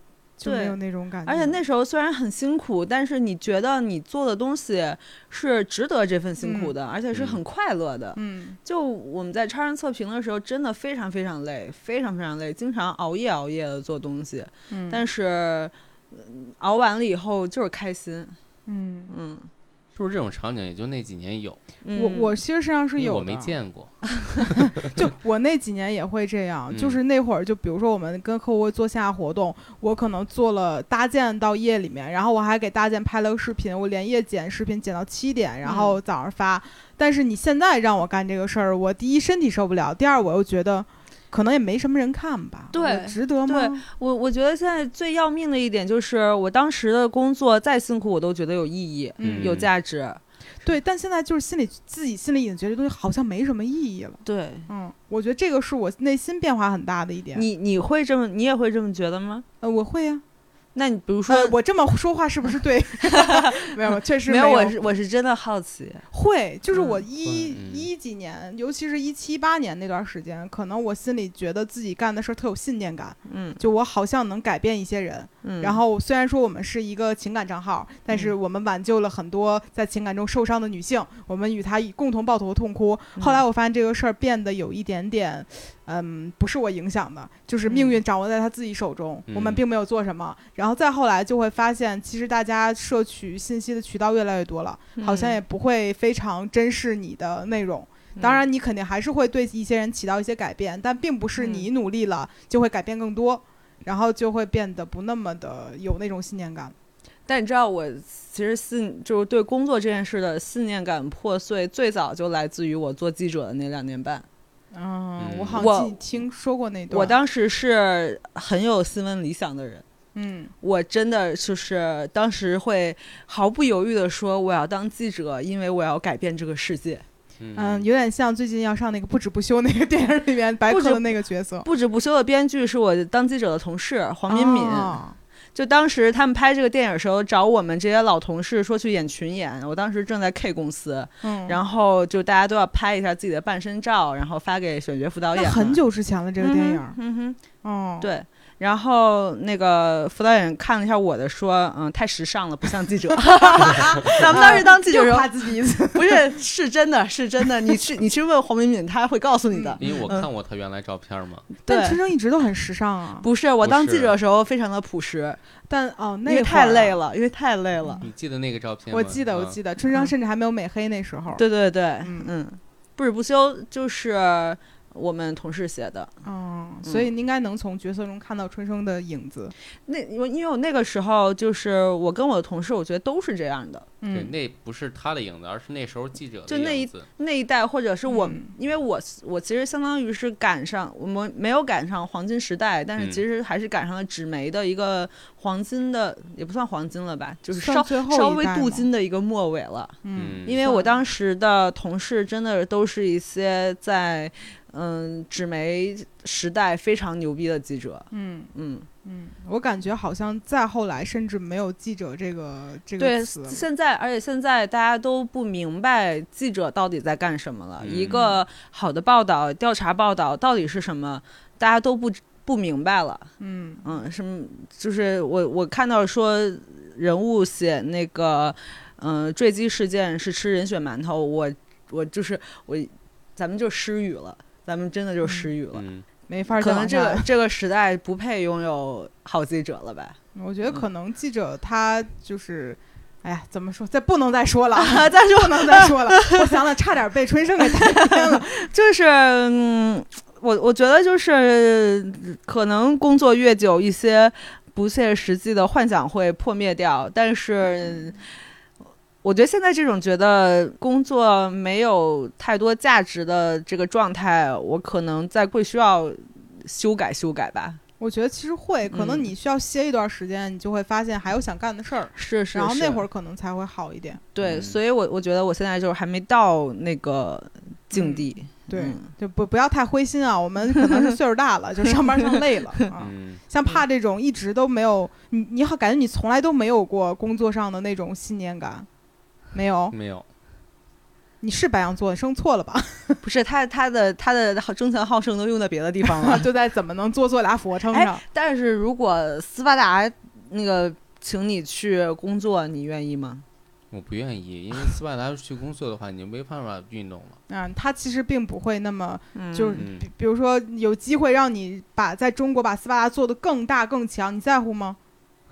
就没对有那种感觉。而且那时候虽然很辛苦，但是你觉得你做的东西是值得这份辛苦的，而且是很快乐的。嗯就我们在超人测评的时候，真的非常非常累，非常非常累，经常熬夜熬夜的做东西，嗯，但是。嗯熬完了以后就是开心，嗯，嗯，是不是这种场景也就那几年有？我我其实身上是因为有的，我没见过。 就我那几年也会这样，就嗯是那会儿，就比如说我们跟客户做线下活动，我可能做了搭建到夜里面，然后我还给搭建拍了个视频，我连夜剪视频剪到七点，然嗯后早上发。但是你现在让我干这个事儿，我第一身体受不了，第二我又觉得可能也没什么人看吧，对我值得吗嗯对？我我觉得现在最要命的一点就是，我当时的工作再辛苦，我都觉得有意义、嗯有价值。对，但现在就是心里自己心里已经觉得这东西好像没什么意义了。对嗯，我觉得这个是我内心变化很大的一点。你，你会这么，你也会这么觉得吗？呃，我会呀、那你比如说，呃，我这么说话是不 是对？没有，确实没有。我是我是真的好奇。会，就是我嗯一、嗯一几年，尤其是一七八年那段时间，可能我心里觉得自己干的事儿特有信念感，嗯就我好像能改变一些人。嗯，然后虽然说我们是一个情感账号，但是我们挽救了很多在情感中受伤的女性，我们与她一共同抱头痛哭。后来我发现这个事儿变得有一点点，嗯，不是我影响的，就是命运掌握在她自己手中，我们嗯并没有做什么。然后再后来就会发现，其实大家摄取信息的渠道越来越多了，嗯好像也不会非常珍视你的内容。嗯当然，你肯定还是会对一些人起到一些改变，但并不是你努力了就会改变更多，然后就会变得不那么的有那种信念感。但你知道，我其实信就是对工作这件事的信念感破碎，最早就来自于我做记者的那两年半。嗯，嗯我好我像记听说过那段。我当时是很有新闻理想的人，嗯我真的就是当时会毫不犹豫的说我要当记者，因为我要改变这个世界。嗯，有点像最近要上那个不止不休那个电影里面白不止客的那个角色不止不休的编剧是我当记者的同事黄敏敏，哦就当时他们拍这个电影的时候找我们这些老同事说去演群演，我当时正在 K 公司，嗯，然后就大家都要拍一下自己的半身照，然后发给选角副导演那嘛。很久之前了这个电影。嗯哼，哦，，对。然后那个副导演看了一下我的，说：“嗯，太时尚了，不像 记者。”咱们当时当记者的时又候夸自己 一次。不是是真的，是真的。你去你去问黄敏敏，她会告诉你的。嗯因为我看过他原来照片嘛，但对陈升一直都很时尚啊。不是我当不是记者的时候非常的朴实，但哦，那因为会太儿嗯累。了，因为太累了。你记得那个照片吗？我记得，我得。记得，春生嗯甚至还没有美黑那时候。对对对，嗯嗯不止不休就是我们同事写的。哦，所以你应该能从角色中看到春生的影子。那因为因为我那个时候就是我跟我的同事，我觉得都是这样的。对，嗯，那不是他的影子，而是那时候记者的就那一影子。那一代或者是我，嗯因为我我其实相当于是赶上我们没有赶上黄金时代，但是嗯其实还是赶上了纸媒的一个黄金的，也不算黄金了吧，就是算稍最后稍一微代镀吗金的一个末尾了。嗯，因为我算当时的同事真的都是一些在嗯纸媒时代非常牛逼的记者，嗯嗯，嗯，我感觉好像再后来甚至没有记者这个这对个，词了。现在而且现在大家都不明白记者到底在干什么了，嗯一个好的报道、调查报道到底是什么，大家都不不明白了，嗯嗯，什么就是我我看到说人物写那个嗯、呃坠机事件是吃人血馒头，我我就是我，咱们就失语了，咱们真的就失语了。嗯，没法儿可讲能这下个来这个时代不配拥有好记者了吧？我觉得嗯可能记者他就是。哎呀，怎么说？再不能再说了， 再说不能再说了。我想了，差点被春生给带偏了。就是，嗯，我我觉得就是，可能工作越久，一些不切实际的幻想会破灭掉。但是，我觉得现在这种觉得工作没有太多价值的这个状态，我可能在会需要修改修改吧。我觉得其实会，可能嗯你需要歇一段时间，你就会发现还有想干的事儿，是是然后那会儿儿可能才会好一点。对，嗯所以我我觉得我现在就是还没到那个境地。 对，嗯就不不要太灰心啊，我们可能是岁数大了，就上班上累 了啊。嗯，像怕这种一直都没有，你你好，感觉你从来都没有过工作上的那种信念感，没有？没有，你是白羊座，你生错了吧？。不是他他的他的好争强好胜都用在别的地方啊了 就在怎么能做做俩俯卧撑上？但是如果斯巴达那个请你去工作，你愿意吗？我不愿意，因为斯巴达去工作的话，你就没办法运动了。嗯，他其实并不会那么，嗯就是嗯比比如说有机会让你把在中国把斯巴达做得更大更强，你在乎吗？